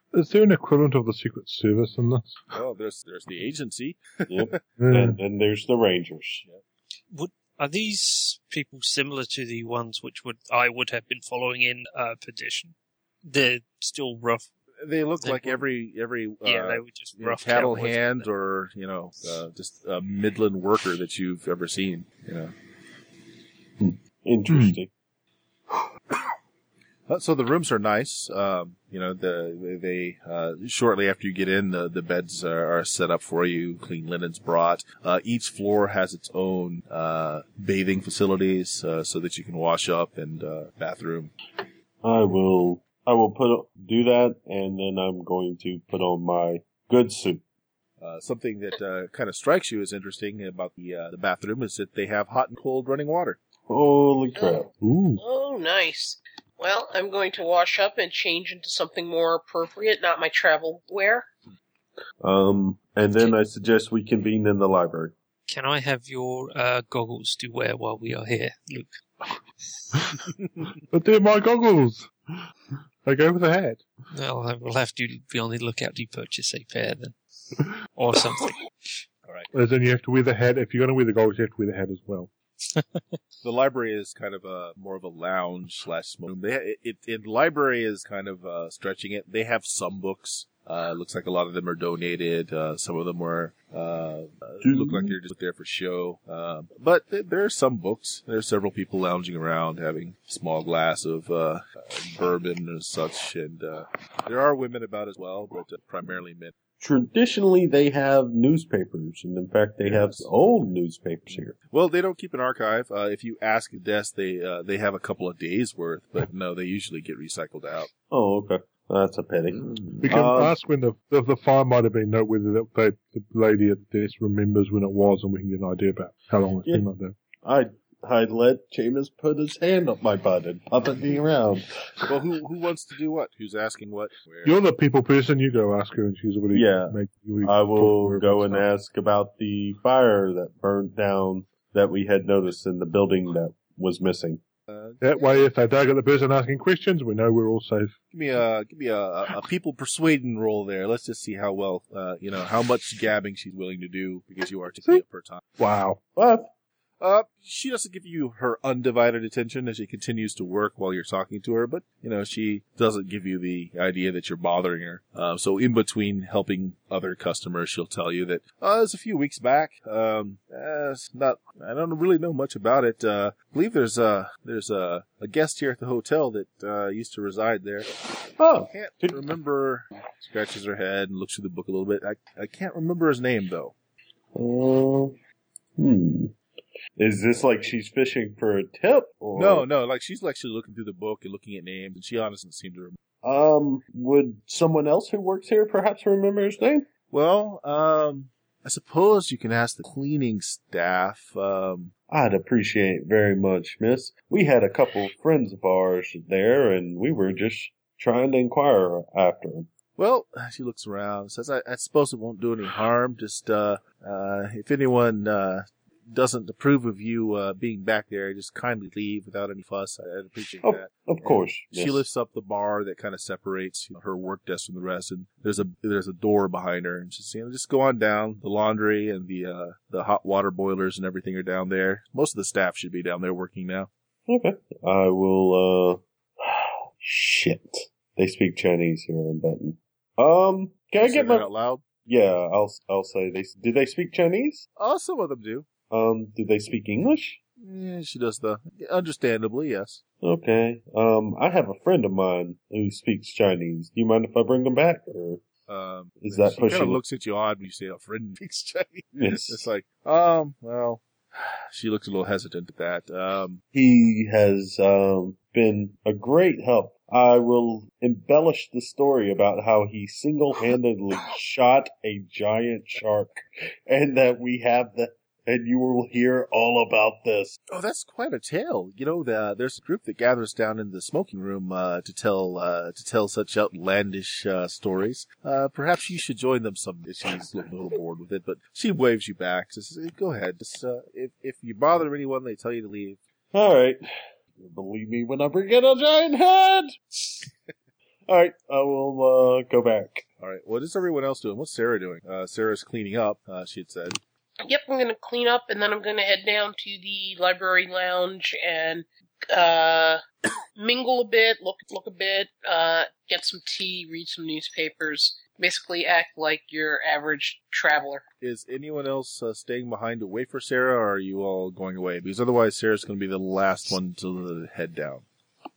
Is there an equivalent of the Secret Service in this? Oh, there's there's the agency. Yep. Yeah. and then there's the Rangers. Are these people similar to the ones which would I would have been following in uh, Perdition? They're still rough. They look They- like every every uh, yeah, they were just you know, rough cattle cowboys. hand or you know uh, just a midland worker that you've ever seen. You know. Interesting. Uh, So the rooms are nice. Um, you know, the they uh, shortly after you get in, the the beds are, are set up for you. Clean linens brought. Uh, each floor has its own uh, bathing facilities, uh, so that you can wash up and uh, bathroom. I will. I will put do that, and then I'm going to put on my good suit. Uh, something that uh, kind of strikes you as interesting about the uh, the bathroom is that they have hot and cold running water. Holy crap! Ooh. Oh, nice. Well, I'm going to wash up and change into something more appropriate, not my travel wear. Um, and then I suggest we convene in the library. Can I have your uh, goggles to wear while we are here, Luke? But they're my goggles. They go with a hat. Well, I will have to be on the lookout to purchase a pair then, or something. As in, you have to wear the hat. If you're going to wear the goggles, you have to wear the hat as well. The library is kind of a more of a lounge slash smoke room. They, it, it, it library is kind of uh, stretching it. They have some books. Uh, looks like a lot of them are donated. Uh, some of them were uh, uh, look like they're just there for show. Um but th- there are some books. There are several people lounging around having a small glass of uh, bourbon and such. And uh, there are women about as well, but uh, primarily men. Traditionally, they have newspapers, and in fact, they have Yes. old newspapers here. Well, they don't keep an archive. Uh, if you ask a desk, they uh, they have a couple of days worth, but no, they usually get recycled out. Oh, okay. That's a pity. Hmm. We can Um, ask when the, the the fire might have been. Note whether that they, the lady at the desk remembers when it was, and we can get an idea about how long it's been like that. I I let James put his hand up my butt and puppet me around. Well, who who wants to do what? Who's asking what? Where? You're the people person. You go ask her, and she's already Yeah. Make, we I talk to will her go about and stuff. ask about the fire that burnt down that we had noticed in the building that was missing. Uh, That way, if they don't get the person asking questions, we know we're all safe. give me a give me a, a a people persuading roll there. Let's just see how well uh, you know how much gabbing she's willing to do because you are taking See? up her time. Wow. What? Uh, she doesn't give you her undivided attention as she continues to work while you're talking to her, but you know she doesn't give you the idea that you're bothering her. Uh, so in between helping other customers, she'll tell you that uh, it's a few weeks back. Um, uh, it's not I don't really know much about it. Uh, I believe there's a there's a, a guest here at the hotel that uh, used to reside there. Oh, Can't Did- remember. Scratches her head and looks through the book a little bit. I I can't remember his name though. Uh, hmm. Is this like she's fishing for a tip? Or? No, no, like she's actually looking through the book and looking at names, and she honestly doesn't seem to remember. Um, would someone else who works here perhaps remember his name? Well, um, I suppose you can ask the cleaning staff. Um, I'd appreciate it very much, miss. We had a couple of friends of ours there, and we were just trying to inquire after him. well, she looks around and says, I, I suppose it won't do any harm. Just, uh, uh, if anyone, uh, doesn't approve of you, uh, being back there, just kindly leave without any fuss. I, I'd appreciate Oh, that. Of course. She miss. lifts up the bar that kind of separates you know, her work desk from the rest, and there's a there's a door behind her, and she's you know, just go on down. The laundry and the uh, the hot water boilers and everything are down there. Most of the staff should be down there working now. Okay. I will, uh. Shit. They speak Chinese here, I'm betting. Um, can I Say get that my. out loud? Yeah, I'll, I'll say they. Do they speak Chinese? Oh, some of them do. Um, do they speak English? Yeah, she does the understandably yes. Okay. Um, I have a friend of mine who speaks Chinese. Do you mind if I bring him back? Or Um, Is that she kinda pushing it? looks at you odd when you say a friend speaks Chinese. Yes. It's like um well, she looks a little hesitant at that. Um, he has um, been a great help. I will embellish the story about how he single-handedly shot a giant shark, and that we have the. And you will hear all about this. Oh, that's quite a tale. You know, the, there's a group that gathers down in the smoking room uh, to tell uh, to tell such outlandish uh, stories. Uh, perhaps you should join them some. She's looking a little bored with it, but she waves you back. Says, "Eh, "Go ahead. Just, uh, if if you bother anyone, they tell you to leave." All right. Believe me when I bring in a giant head. All right, I will uh, go back. All right. What is everyone else doing? What's Sarah doing? Uh, Sarah's cleaning up. Uh, she had said. Yep, I'm gonna clean up and then I'm gonna head down to the library lounge and uh, mingle a bit, look look a bit, uh, get some tea, read some newspapers, basically act like your average traveler. Is anyone else uh, staying behind to wait for Sarah, or are you all going away? Because otherwise, Sarah's going to be the last one to head down.